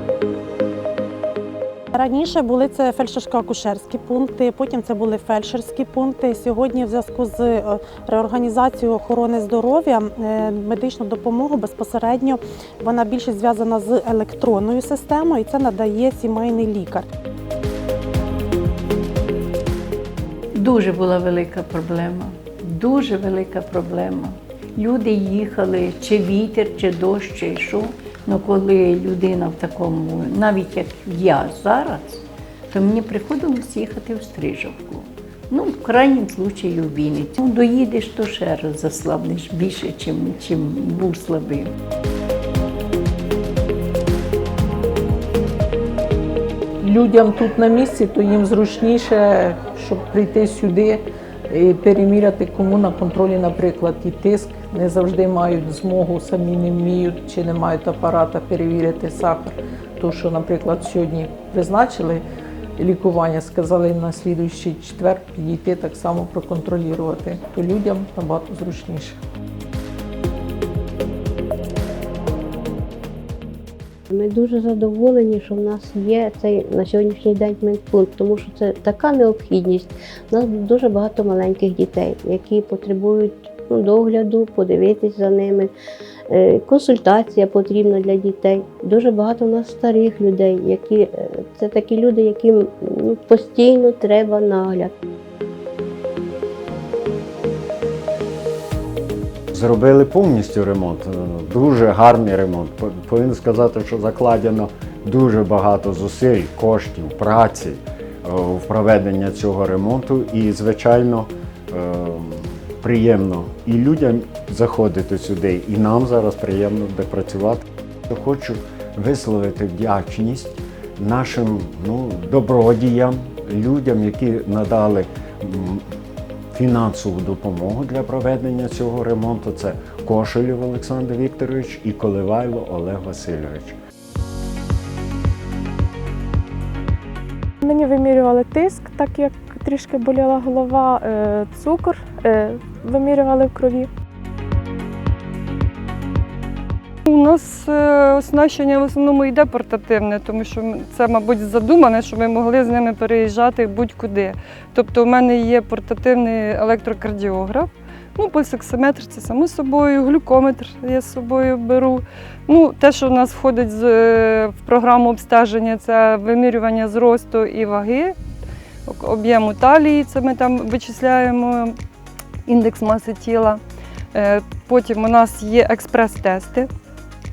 Раніше були це фельдшерсько-акушерські пункти, потім це були фельдшерські пункти. Сьогодні, в зв'язку з е, реорганізацією охорони здоров'я, е, медичну допомогу безпосередньо вона більше зв'язана з електронною системою, і це надає сімейний лікар. Дуже була велика проблема. Дуже велика проблема. Люди їхали, чи вітер, чи дощ, чи що. Ну коли людина в такому, навіть як я зараз, то мені приходилось їхати в Стрижовку. Ну, в крайнім случаю в Вінницю. Ну, доїдеш, то ще раз заслабнеш більше, чим, чим був слабий. людям тут на місці, то їм зручніше, щоб прийти сюди переміряти, кому на контролі, наприклад, і тиск. Не завжди мають змогу, самі не вміють чи не мають апарата перевірити сахар. То, що, наприклад, сьогодні призначили лікування, сказали на слідуючий четвер підійти так само проконтролювати, то людям набагато зручніше. Ми дуже задоволені, що в нас є цей на сьогоднішній день медпункт, тому що це така необхідність. У нас дуже багато маленьких дітей, які потребують ну, догляду, подивитись за ними. Е, Консультація потрібна для дітей. Дуже багато у нас старих людей, які е, це такі люди, яким ну, постійно треба нагляд. Зробили повністю ремонт, е, дуже гарний ремонт. По- Повинен сказати, що закладено дуже багато зусиль, коштів, праці е, в проведення цього ремонту. І, звичайно, е, приємно і людям заходити сюди, і нам зараз приємно де працювати. Хочу висловити вдячність нашим ну, добродіям, людям, які надали фінансову допомогу для проведення цього ремонту. Це Кошелєв Олександр Вікторович і Коливайло Олег Васильович. Мені вимірювали тиск, так як трішки боліла голова, е, цукор е, вимірювали в крові. У нас е, оснащення в основному йде портативне, тому що це, мабуть, задумане, що ми могли з ними переїжджати будь-куди. Тобто, у мене є портативний електрокардіограф, ну, пульсоксиметр це само собою, глюкометр я з собою беру. Ну, те, що в нас входить е, в програму обстеження, це вимірювання зросту і ваги, об'єму талії, це ми там вичисляємо індекс маси тіла. Е, Потім у нас є експрес-тести